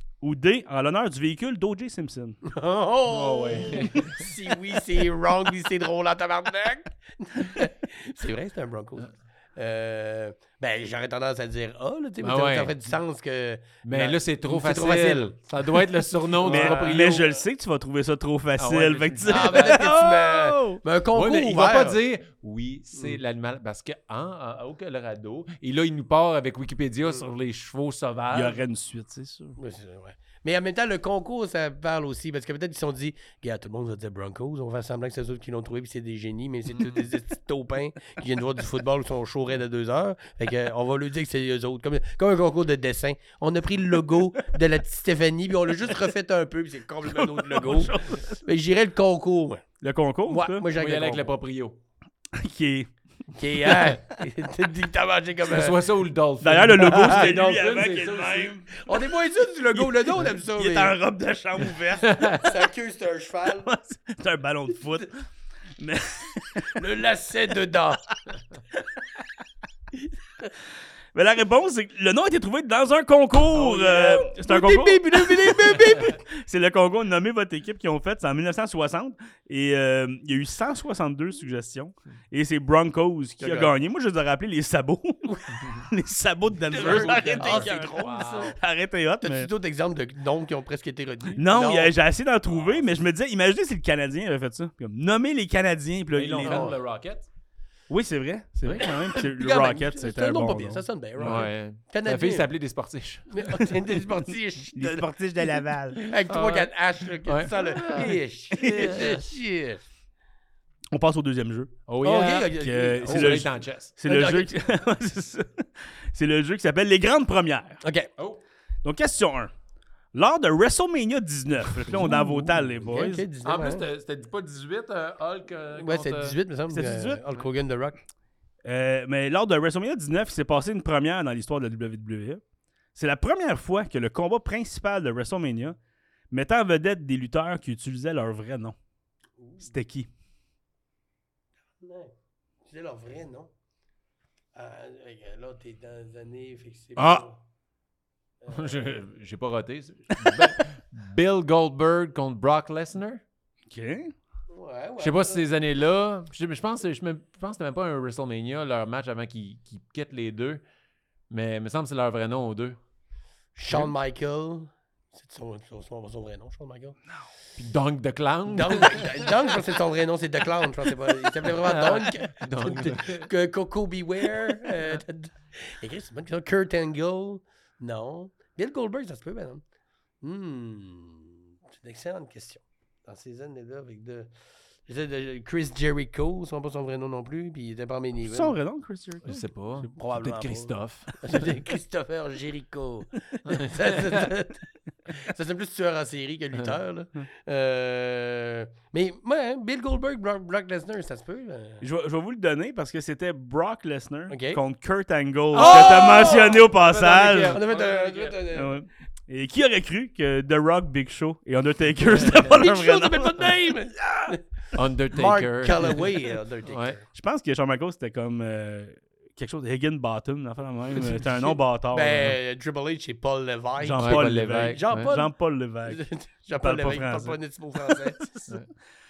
Ou D, en l'honneur du véhicule d'O.J. Simpson? oh, oh, ouais. si oui, c'est wrong, oui, c'est drôle en tabarnak. c'est vrai, c'est un Bronco. ça. Euh, Ben, j'aurais tendance à dire A, là, tu sais, mais Ah ça- ouais. ça fait du sens que. Mais Non. là, c'est trop C'est facile. trop facile. Ça doit être le surnom Mais, du proprio. mais je le sais que tu vas trouver ça trop facile. ouais, mais fait que je- tu- Ah, ben, là, que tu Oh! Mais un concours Ouais, mais il ouvert. va pas dire oui, c'est l'animal. Parce que en- en- au Colorado, et là, il nous part avec Wikipédia sur les chevaux sauvages. Il y aurait une suite, c'est sûr. Mais, c'est- ouais. Mais en même temps, le concours, ça parle aussi. Parce que peut-être qu'ils se sont dit, gars, tout le monde va dire Broncos. On va faire semblant que c'est eux autres qui l'ont trouvé, puis c'est des génies, mais c'est tous des petits taupins qui viennent voir du football qui sont chauds raides à deux heures. Fait que, euh, on va leur dire que c'est eux autres. Comme, comme un concours de dessin. On a pris le logo de la petite Stéphanie, puis on l'a juste refait un peu, puis c'est complètement un autre hein? logo. Mais j'irais le concours. moi. Le concours, Moi, toi, moi Il j'irais avec le le concours. proprio. qui est- Ok, hein? T'as dit que t'as mangé comme Que ce un- soit ça ou Euh, le dolphin. D'ailleurs, le logo, Ah, c'était non, lui ça, avant c'est ça qu'il le aussi. même. On est moins sûr du logo. Le dos, on aime ça. Il est mais- en robe de chambre ouverte. Sa queue, c'est un cheval. c'est un ballon de foot. Mais Le lacet dedans. Mais la réponse, c'est que le nom a été trouvé dans un Oh, concours. euh, c'est un concours. Bip, bip, bip, bip, bip. C'est le concours Nommez votre équipe qu'ils ont fait. C'est en 1960. Et euh, il y a eu 162 suggestions. Et c'est Broncos qui a D'accord. gagné. Moi, je les ai rappelés les sabots. les sabots de Denver. Arrêtez, Ah, c'est écœurant. drôle, ça. Wow. Arrêtez hot. T'as-tu mais- d'autres exemples de noms qui ont presque été retenus? Non, il y a- j'ai essayé d'en trouver, mais je me disais, imaginez si le Canadien avait fait ça. Puis Comme, nommez les Canadiens. Puis là, Ils l'ont les- fait pour le Rocket. Oui, c'est vrai. C'est vrai quand même. Puis Puis le quand même, Rocket, c'est c'était un nom bon pas pire, nom. Ça sonne bien, Rocket. Ouais. Canadien. La fille s'appelait des sportifs. Mais oh, t'es des sportifs Les sportifs de Laval. avec 3-4 H, là, que Ouais. tu sens le... Ish, ish, ish. On passe au deuxième jeu. Oh Ok, yeah. ok, ok. que Oh, c'est ça le- va être dans le chess. C'est le, Ok. jeu qui... c'est ça. C'est le jeu qui s'appelle Les Grandes Premières. OK. Oh. Donc, question 1. Lors de WrestleMania 19, fait que là, on est dans vos tales, les boys. Oh, OK, 19, En plus, ouais. c'était- c'était pas 18, euh, Hulk. euh, Ouais, contre, c'est euh, 18, me semble. c'est euh, 18? Hulk Hogan The Rock. Euh, mais lors de WrestleMania 19, il s'est passé une première dans l'histoire de la WWE. C'est la première fois que le combat principal de WrestleMania mettait en vedette des lutteurs qui utilisaient leur vrai nom. C'était qui? Non, c'est leur vrai nom. Euh, là, t'es dans les années... fait que c'est Ah! euh, Je- J'ai pas raté. Ben- Bill Goldberg contre Brock Lesnar. OK. Ouais, ouais. Je sais pas si ces années-là. Je je pense, je me- je pense que c'était même pas un WrestleMania, leur match avant qu'ils qu'ils quittent les deux. Mais il me semble que c'est leur vrai nom aux deux. Shawn Michael. C'est son, son, son, son vrai nom, Shawn Michael. Puis Dunk the Clown. Dunk, Ben, Dunk, je pense que c'est son vrai nom, c'est The Clown. Je pense que c'est pas. Il s'appelait vraiment Dunk. Dunk. Que- Coco Beware. Euh, et Chris, c'est une bonne question. Kurt Angle. Non. Bill Goldberg, ça se peut, madame. Hmm. C'est une excellente question. Dans ces années-là, avec de. j'essaie de- Chris Jericho, c'est pas son vrai nom non plus, puis il était parmi les C'est son vrai nom, Chris Jericho? Je sais pas. Probablement Peut-être Christophe. C'était Christopher Jericho. ça, ça, ça- ça, c'est plus tueur en série que lutteur. Là. Euh, mais moi, hein, Bill Goldberg, Brock, Brock Lesnar, ça se peut. euh. Je vais, je vais vous le donner parce que c'était Brock Lesnar Ok. Oh! contre Kurt Angle que t'as mentionné au passage. On a fait un. Ouais, on a fait un- Ah ouais. Et qui aurait cru que The Rock, Big Show et Undertaker c'était pas Big leur Show, vrai ça nom? s'appelle pas de name! Mark Undertaker. Calloway, Undertaker. Ouais. Je pense que Shawn Michaels c'était comme euh, quelque chose de Higginbottom, enfin même. euh, C'était un nom bâtard. là. Ben, Triple H, c'est Paul Levesque. Jean- Ouais, Paul Paul Lévesque. Lévesque. Jean-Paul. ouais. Jean-Paul Lévesque. Jean-Paul parle pas Levesque, parle français. pas un petit mot français.